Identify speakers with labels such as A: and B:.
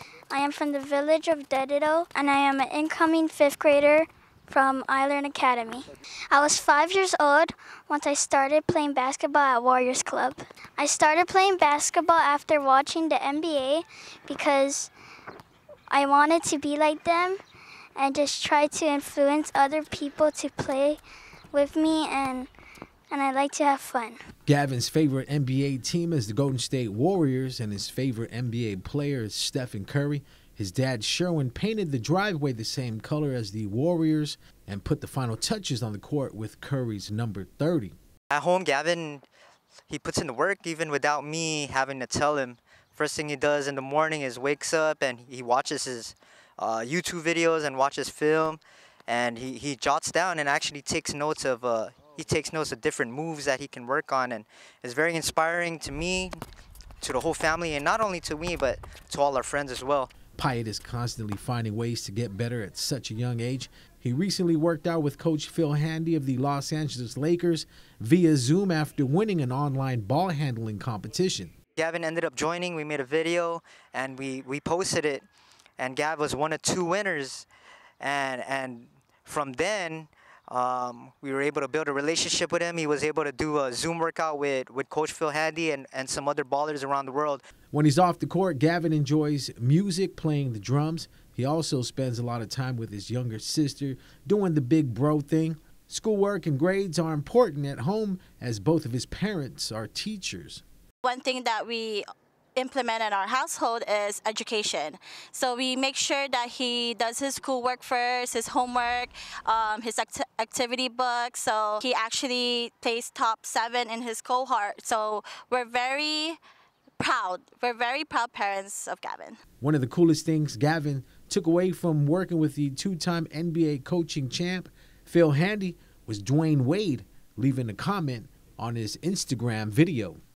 A: I am from the village of Dededo, and I am an incoming fifth grader from Ireland Academy. I was five years old once I started playing basketball at Warriors Club. I started playing basketball after watching the NBA because I wanted to be like them and just try to influence other people to play with me and and I like to have fun.
B: Gavin's favorite NBA team is the Golden State Warriors, and his favorite NBA player is Stephen Curry. His dad, Sherwin, painted the driveway the same color as the Warriors and put the final touches on the court with Curry's number 30.
C: At home, Gavin, he puts in the work even without me having to tell him. First thing he does in the morning is wakes up and he watches his uh, YouTube videos and watches film and he, he jots down and actually takes notes of uh, he takes notes of different moves that he can work on and it's very inspiring to me to the whole family and not only to me but to all our friends as well
B: Paet is constantly finding ways to get better at such a young age. He recently worked out with coach Phil Handy of the Los Angeles Lakers via Zoom after winning an online ball handling competition.
C: Gavin ended up joining, we made a video and we, we posted it and Gav was one of two winners and and from then um, we were able to build a relationship with him. He was able to do a Zoom workout with, with Coach Phil Handy and, and some other ballers around the world.
B: When he's off the court, Gavin enjoys music, playing the drums. He also spends a lot of time with his younger sister, doing the big bro thing. Schoolwork and grades are important at home as both of his parents are teachers.
D: One thing that we implement in our household is education. So we make sure that he does his schoolwork first, his homework, um, his act activity book. So he actually placed top seven in his cohort. So we're very proud. We're very proud parents of Gavin.
B: One of the coolest things Gavin took away from working with the two time NBA coaching champ, Phil Handy, was Dwyane Wade leaving a comment on his Instagram video.